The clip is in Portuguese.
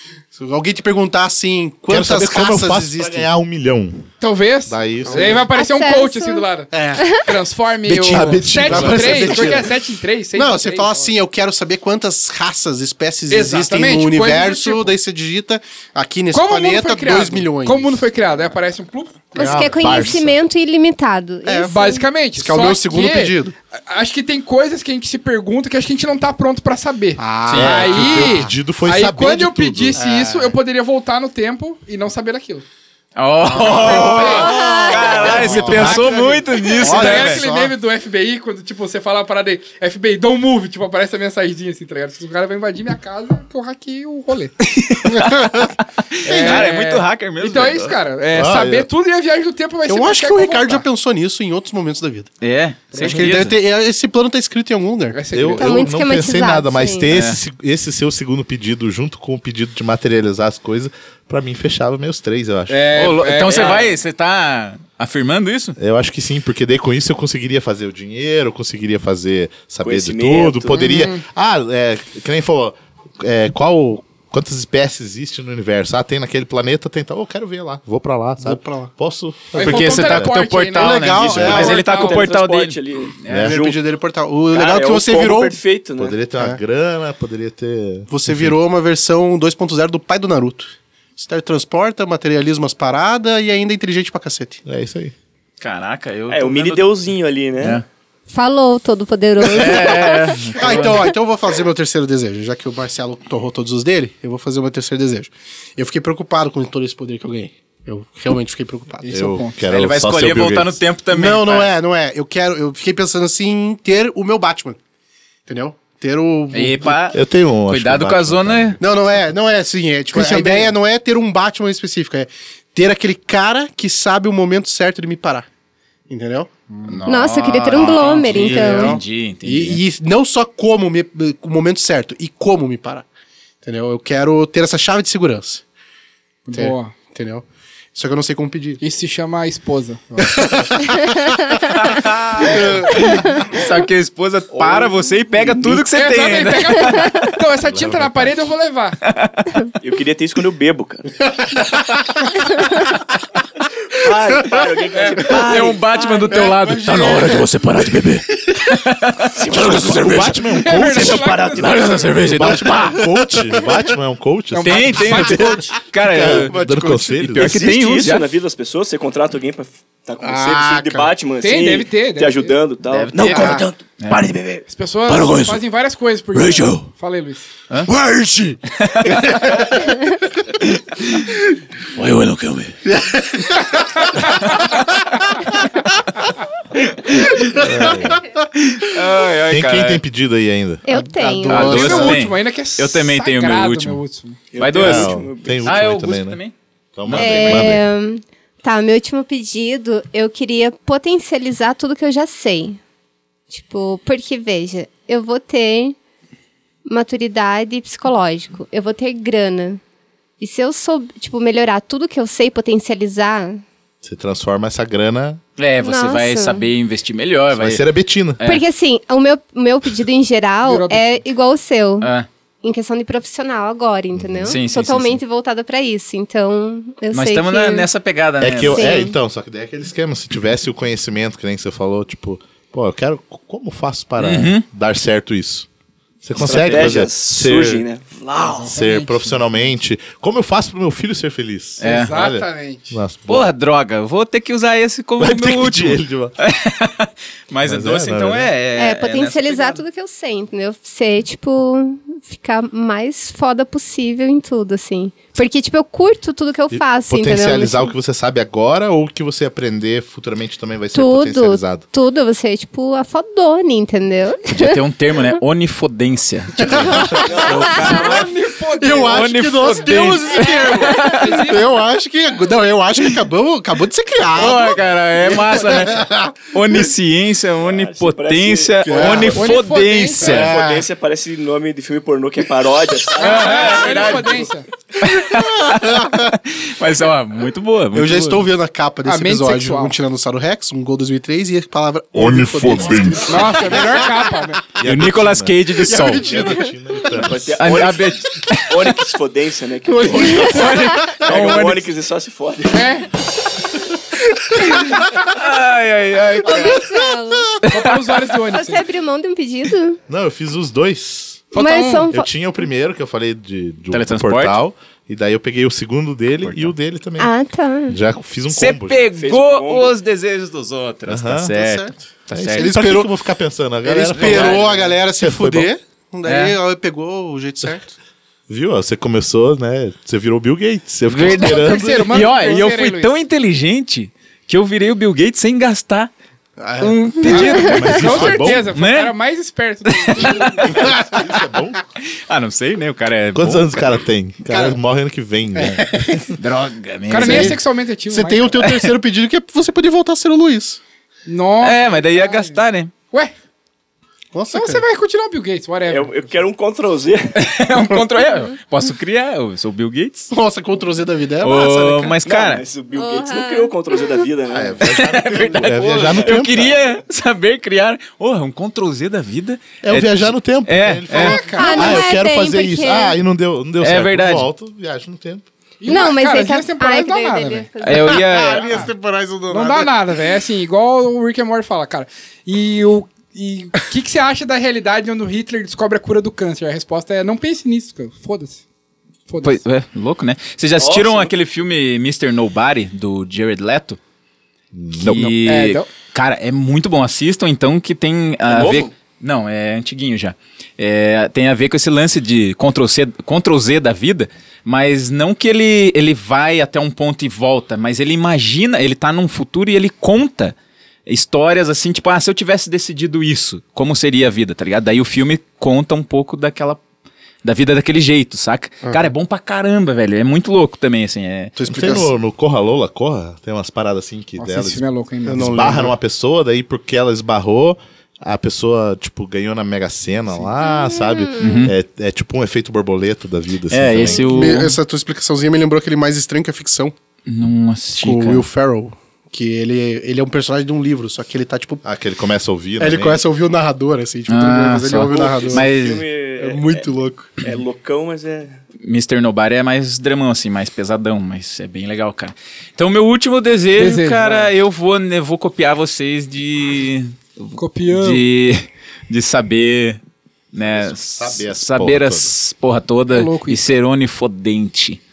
Se alguém te perguntar assim, Quero quantas saber como eu caças faço pra existem? ganhar um milhão. Talvez. Daí E aí você... vai aparecer um Acesso. coach assim do lado. É. Transforme Betina, o Betina. 7 Vai em aparecer 3. Como é que Betina. é 7 em 3? 6 Não, em você 3, fala assim, eu quero saber quantas raças, espécies existem Exatamente, no coisa do universo, tipo. daí você digita aqui nesse Como o mundo planeta foi criado? 2 milhões. Como o mundo foi criado? Aí aparece um plup. Você Ah, quer Barça. conhecimento ilimitado. É, Isso. Basicamente. Esse que é o Só meu segundo pedido. a- Acho que tem coisas que a gente se pergunta que acho que a gente não tá pronto pra saber. Ah, Sim. que é, o aí, teu pedido foi aí saber quando de eu tudo. pedisse isso, eu poderia voltar no tempo e não saber aquilo. Caralho, você pensou muito nisso, Tá Olha, ligado velho, aquele só. meme do FBI, quando tipo, você fala a parada aí, FBI, don't move, tipo, aparece a mensagenzinha assim, tá ligado? O cara vai invadir minha casa que eu hackeei o rolê. Cara, é muito hacker mesmo. Então é velho. isso, cara. É, Ah, saber é. tudo e a viagem do tempo vai ser. Eu pra acho que chegar o e Ricardo já é voltar. pensou nisso em outros momentos da vida. É. Acho que ele deve ter- esse plano tá escrito em algum lugar. Vai ser Eu, incrível. Tá eu muito não pensei em nada, mas sim. ter esse, se- esse seu segundo pedido junto com o pedido de materializar as coisas, pra mim fechava meus três, eu acho. É, Ô, lo- é, então você é. vai, você tá afirmando isso? Eu acho que sim, porque daí com isso eu conseguiria fazer o dinheiro, eu conseguiria fazer saber de Conhecimento. tudo, poderia. Ah, é, que nem falou, é, qual. Quantas espécies existem no universo? Ah, tem naquele planeta, tem tal. Eu quero ver lá, vou pra lá, sabe? pra lá. Posso. Aí Porque faltou você um tá com o teu teleporte aí, né? portal, né? Legal, bicho? é, Mas o ele tá com o portal Teletransporte dele. um Ali. É, Primeiro ju- pedido dele portal. O legal Cara, é que um você combo virou, perfeito, né? Poderia ter uma grana, poderia ter. você virou uma versão 2.0 do pai do Naruto. Você teletransporta, materializa umas paradas e ainda é inteligente pra cacete. É isso aí. Caraca, eu. É, tô o mini vendo- deusinho ali, né? Falou, Todo-Poderoso. Hum. Ah, então, ó, então eu vou fazer meu terceiro desejo. Já que o Marcelo torrou todos os dele, eu vou fazer o meu terceiro desejo. Eu fiquei preocupado com todo esse poder que eu ganhei. Eu realmente fiquei preocupado. um eu quero Ele vai só ser o escolher Bill voltar no Gates. tempo também. tá? não, não pai. é, não é. Eu quero, eu fiquei pensando assim em ter o meu Batman. Entendeu? Ter o. o- Epa, Eu tenho um. acho cuidado que com a bate- zona. né? Não, não é, não é assim. É, tipo, a ideia não é ter um Batman específico, é ter aquele cara que sabe o momento certo de me parar. Entendeu? Nossa, eu queria ter um Glomer, entendi, então. Entendi, entendi. E, e não só como me, o momento certo, e como me parar. Entendeu? Eu quero ter essa chave de segurança. Ente- Boa. Entendeu? Só que eu não sei como pedir. Isso se chama esposa. Sabe que a esposa para você e pega tudo que você É, tem, exatamente, né? pega- Então, essa tinta na parede eu vou levar. Eu queria ter isso quando eu bebo, cara. Pare, pare, alguém que vai dizer, É um Batman do teu lado. Tá na hora de você parar de beber. Larga essa cerveja. É verdade, lá- Larga essa cerveja. e dá um Batman é um coach? Batman é um é coach? Tem, tem. Cara, um eu- Dando conselhos? pior que Existe tem uns isso já. na vida das pessoas? Você contrata alguém pra estar com você, Ah, vestido de cara. Batman, Tem, assim, deve ter, deve te ajudando e tal. Não coma tanto. Pare de beber. As pessoas Para com isso. fazem várias coisas por dia. Rachel. Falei, Luiz. Marche! Eu não quero ver. Ai, ai, Tem quem cara. tem pedido aí ainda? Eu tenho. Ah, Eu doce tenho meu também. último ainda que é Eu também tenho meu sagrado, último. meu último. Vai tenho dois. esse Não, último. tem o último Ah, é o aí Augusto também, né? também? Então mandei, mandei. Tá, meu último pedido, eu queria potencializar tudo que eu já sei. Tipo, porque veja, eu vou ter maturidade psicológico, eu vou ter grana. E se eu sou, tipo, melhorar tudo que eu sei, potencializar, Você transforma essa grana. É, você vai Nossa. saber investir melhor, Vai vai. ser a Betina. É. porque assim, o meu, o meu pedido em geral Virou é igual o seu, Ah, em questão de profissional agora, entendeu? Sim, sim, sim, Totalmente voltada pra isso. Então, eu nós sei estamos que na- nessa pegada, né? É que eu, Sim. é, então, só que daí é aquele esquema. Se tivesse o conhecimento, que nem você falou, tipo, pô, eu quero. Como faço para Uhum. dar certo isso? Você consegue fazer? Estratégias surgem, ser, né? ser profissionalmente. Como eu faço pro meu filho ser feliz? É. Olha. Exatamente. Nossa, Porra, droga, eu vou ter que usar esse como Vai ter meu que pedir último. ele de volta. Mas, é Mas doce, é, na então é. verdade. É, nessa potencializar pegada. tudo que eu sei, entendeu? Ser, tipo, ficar mais foda possível em tudo, assim. Porque, tipo, eu curto tudo que eu E faço, entendeu? potencializar o que você sabe agora ou o que você aprender futuramente também vai ser tudo, potencializado. tudo, você é tipo a fodona, entendeu? Podia ter um termo, né? Onifodência. Eu acho que nós Onifodência. temos esse termo. eu acho que. Não, eu acho que acabou, acabou de ser criado. Pô, cara, é massa, né? Onisciência, onipotência, parece- é onifodência. Onifodência parece nome de filme pornô que é paródia, sabe? É, é, é, Mas, ó, muito boa. muito Eu já boa. estou vendo a capa A desse mente episódio. sexual. Um Tiranossauro Rex, um Gol 2003 e a palavra Onifodens. né? Nossa, a melhor capa, né? E o Nicolas Cage de sol. É da China e Thanos. Vai ter A- a Onix, a Bet- Onix Fodência, né? Que o É o Onix, Onix. e só se fode. Ai, ai, ai. Ô, Marcelo, Só para os usuários tá do ônibus. você abriu mão de um pedido? Não, eu fiz os dois. Falta Mas um. são Eu fo- tinha o primeiro, que eu falei de, de um Teletransporte. portal. E daí eu peguei o segundo dele e o dele também. Ah, tá. Já fiz um Você combo. já. Fez um combo. pegou os desejos dos outros. Aham, Tá tá certo. Tá Ele certo. Ele esperou. esperou- Que eu vou ficar pensando. A Ele galera esperou falou, a galera se "Ah, é foi bom." fuder. então Daí ela pegou o jeito certo. Viu? ó, Você começou, né? Você virou Bill Gates. Eu fiquei Verdade. esperando. Terceiro, manda E o olha, e eu terceiro aí, fui Luiz. tão inteligente que eu virei o Bill Gates sem gastar Ah, é. um pedido. Mas isso Com é bom? certeza, foi Né? o cara mais esperto. do mundo. Isso é bom? ah, não sei, né? O cara é. Quantos bom. anos o cara tem? O cara, morre ano que vem, né? Droga, mesmo. O cara nem é Você- sexualmente ativo. Você mais, tem um- o cara. teu terceiro pedido que é você poder voltar a ser o Luiz. Nossa. É, mas daí ia gastar, né? Ué, Nossa, então você cara. vai continuar o Bill Gates, whatever. Eu, eu quero um Ctrl Z. É um controle. Eu posso criar, eu sou o Bill Gates. Nossa, Ctrl Z da vida é Tá massa, né, Ô, cara? mas, cara, Não, mas o Bill Gates não criou o Ctrl Z da vida, né? É viajar no tempo. eu queria saber criar. Oh, um Ctrl Z da vida. É o viajar no tempo. É, Ele é. falou, Ah, não ah, eu é quero bem, fazer porque- isso. Ah, e não deu, não deu É certo. verdade. Eu volto, viajo no tempo. E Não, uma- mas cara, ele tá... as linhas temporais não dá nada, dele. velho. Eu ia. Linhas temporais não dão Não nada. dá nada, velho. É assim, igual o Rick and Morty fala, cara. E o e o que, que você acha da realidade onde o Hitler descobre a cura do câncer? A resposta é não pense nisso, cara. Foda-se. Foda-se. Pois, é, louco, né? Vocês já assistiram Nossa. aquele filme Mr. Nobody, do Jared Leto? Não. É, não. Cara, é muito bom. Assistam, então, que tem a novo? ver... Não, é antiguinho já. É, tem a ver com esse lance de Ctrl C, Ctrl Z da vida, mas não que ele, ele vai até um ponto e volta, mas ele imagina, ele tá num futuro e ele conta histórias assim, tipo, ah, se eu tivesse decidido isso, como seria a vida, tá ligado? Daí o filme conta um pouco daquela da vida daquele jeito, saca? Cara, é bom pra caramba, velho. É muito louco também, assim. É... Tua Não tem explicação. no, no Corra Lola Corra? Tem umas paradas assim que Nossa, dela esse filme é louco, hein, Eu mano? não esbarra lembro. numa pessoa, daí porque ela esbarrou, a pessoa, tipo, ganhou na Mega Sena lá, sabe? É, é tipo um efeito borboleta da vida. assim, É, também. esse o. Me- Essa tua explicaçãozinha me lembrou aquele mais estranho que a ficção. Não assisti. com o cara. Will Ferrell. Que ele, ele é um personagem de um livro, só que ele tá tipo. Ah, que ele começa a ouvir, né? ele começa a ouvir o narrador, assim, tipo, primeira vez ele só. ouve o narrador. Mas Filme É é, muito louco. é loucão, mas é. Mr. Nobody é mais dramão, assim, mais pesadão, mas é bem legal, cara. Então, meu último desejo, Desejo, cara, eu vou, eu vou copiar vocês de. Copiando. De, de saber. Né, Saber as saber porra as porra toda É louco e isso. ser um onifodente.